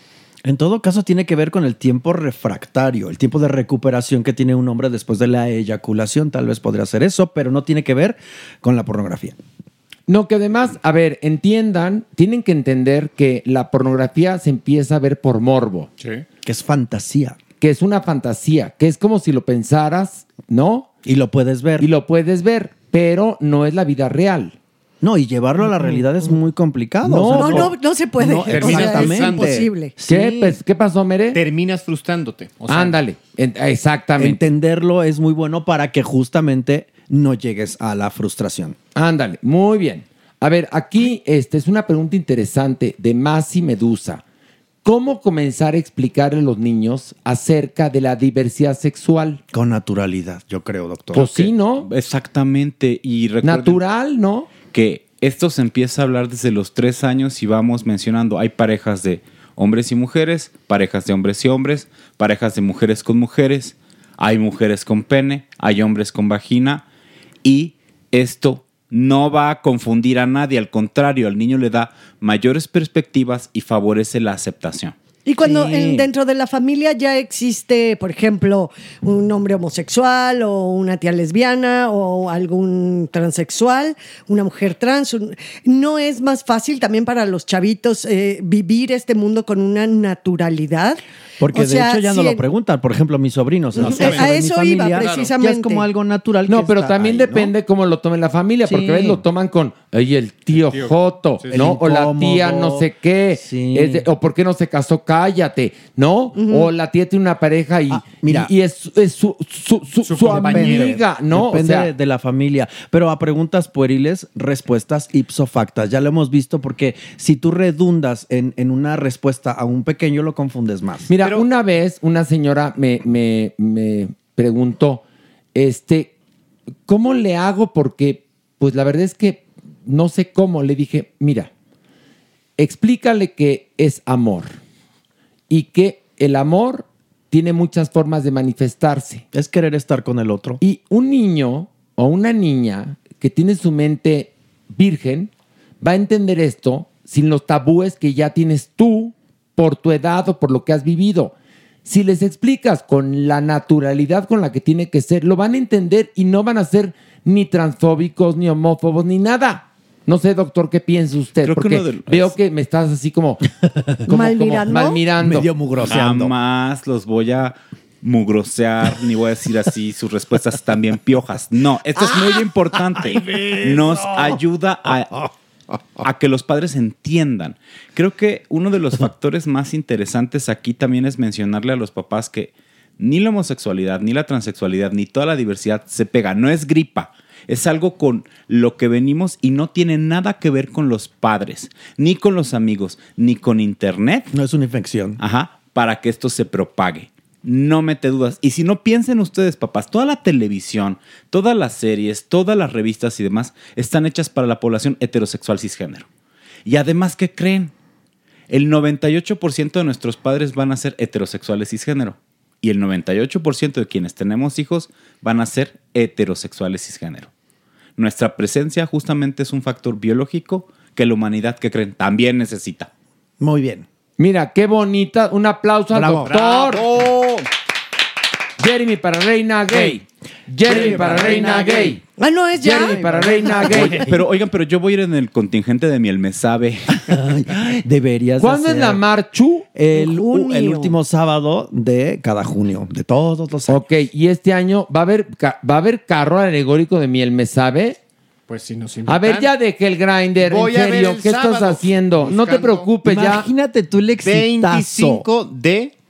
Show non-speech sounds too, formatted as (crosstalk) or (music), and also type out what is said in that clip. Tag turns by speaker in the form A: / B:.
A: En todo caso, tiene que ver con el tiempo refractario, el tiempo de recuperación que tiene un hombre después de la eyaculación. Tal vez podría ser eso, pero no tiene que ver con la pornografía.
B: No, que además, a ver, entiendan, tienen que entender que la pornografía se empieza a ver por morbo.
A: Que es fantasía.
B: que es una fantasía, que es como si lo pensaras, ¿no?
A: Y lo puedes ver.
B: Y lo puedes ver, pero no es la vida real.
A: No, y llevarlo a la realidad es muy complicado.
C: No,
A: O sea,
C: no, no se puede.
A: No,
C: O sea, es
A: exactamente.
C: imposible.
B: ¿Qué, pues, ¿Qué pasó, Mere?
D: Terminas frustrándote. o sea,
B: Ándale, en- exactamente.
A: Entenderlo es muy bueno para que justamente no llegues a la frustración.
B: Ándale, muy bien. A ver, aquí este, es una pregunta interesante de Masi Medusa. ¿Cómo comenzar a explicarle a los niños acerca de la diversidad sexual?
A: Con naturalidad, yo creo, doctor.
B: Pues sí, ¿no?
E: Exactamente. Y recuerden
B: Natural, ¿no?
E: que esto se empieza a hablar desde los tres años y vamos mencionando, hay parejas de hombres y mujeres, parejas de hombres y hombres, parejas de mujeres con mujeres, hay mujeres con pene, hay hombres con vagina y esto no va a confundir a nadie, al contrario, al niño le da mayores perspectivas y favorece la aceptación.
C: Y cuando
E: Sí.
C: en- dentro de la familia ya existe, por ejemplo, un hombre homosexual o una tía lesbiana o algún transexual, una mujer trans, un- ¿no es más fácil también para los chavitos eh, vivir este mundo con una naturalidad?
A: Porque
C: O
A: de
C: sea,
A: hecho ya no
C: si
A: lo
C: en-
A: preguntan. Por ejemplo, mis sobrinos. en
C: No
A: el
C: saben.
A: caso
C: A
A: de mi
C: eso
A: familia,
C: iba,
A: Ya es como
C: precisamente.
A: algo natural.
B: No,
A: que
B: pero
A: está
B: también
A: ahí, ¿no?
B: depende cómo lo tome la familia,
A: Sí.
B: porque a veces lo toman con, ay, el tío,
A: tío.
B: Joto,
A: Sí,
B: ¿no?
A: sí.
B: O la tía
A: Incómodo.
B: no sé qué, es de- o por qué no se casó, cállate, ¿no? O la tía tiene una pareja y,
A: Ah, mira.
B: y, y es, es su, su, su- su amiga, ¿no? O
A: Depende
B: sea,
A: de- de la familia. Pero a preguntas pueriles, respuestas ipso factas. Ya lo hemos visto porque si tú redundas en, en una respuesta a un pequeño, lo confundes más.
B: Mira, una vez una señora me, me- me preguntó, este, ¿cómo le hago? Porque, pues la verdad es que no sé cómo. Le dije, mira, explícale que es amor y que el amor tiene muchas formas de manifestarse.
A: Es querer estar con el otro.
B: Y un niño o una niña que tiene su mente virgen va a entender esto sin los tabúes que ya tienes tú por tu edad o por lo que has vivido. Si les explicas con la naturalidad con la que tiene que ser, lo van a entender y no van a ser ni transfóbicos, ni homófobos, ni nada. No sé, doctor, qué piensa usted,
E: Creo que
B: porque
E: uno de los-
B: veo que me estás
A: (laughs)
B: así como, como-
C: ¿Malmirando?
B: como malmirando.
E: Medio Jamás los voy a mugrosear, ni voy a decir así sus respuestas también piojas. No, esto es muy importante. Nos ayuda a, a que los padres entiendan. Creo que uno de los factores más interesantes aquí también es mencionarle a los papás que ni la homosexualidad, ni la transexualidad, ni toda la diversidad se pega. No es gripa. Es algo con lo que venimos y no tiene nada que ver con los padres, ni con los amigos, ni con internet.
A: No es una infección.
E: Ajá, para que esto se propague. No mete dudas. Y si no piensen ustedes, papás, toda la televisión, todas las series, todas las revistas y demás están hechas para la población heterosexual cisgénero. Y además, ¿qué creen? El 98% de nuestros padres van a ser heterosexuales cisgénero. Y el 98% de quienes tenemos hijos van a ser heterosexuales cisgénero. Nuestra presencia justamente es un factor biológico que la humanidad, que creen, también necesita.
A: Muy bien.
B: Mira, qué bonita. Un aplauso
E: Bravo.
B: al doctor. Jeremy para reina gay. Jeremy para reina gay.
C: Ah, no es ya.
B: Jeremy para reina gay.
E: Oye, pero oigan, pero yo voy a ir en el contingente de miel, me sabe.
A: Deberías.
E: ¿Cuándo es la
B: marchu?
A: El,
E: junio.
A: u- el último sábado de cada junio, de todos los años.
B: Ok, y este año va a haber, ca- va a haber carro alegórico de miel, ¿me sabe?
D: Pues si nos
B: A
D: invitan.
B: ver, ya dejé el grinder.
D: Voy
B: en
D: a ver
B: serio,
D: el
B: ¿qué estás
D: sábado
B: haciendo? No te
D: buscando-
B: preocupes, ya.
A: Imagínate tú el exitazo.
D: 25 de.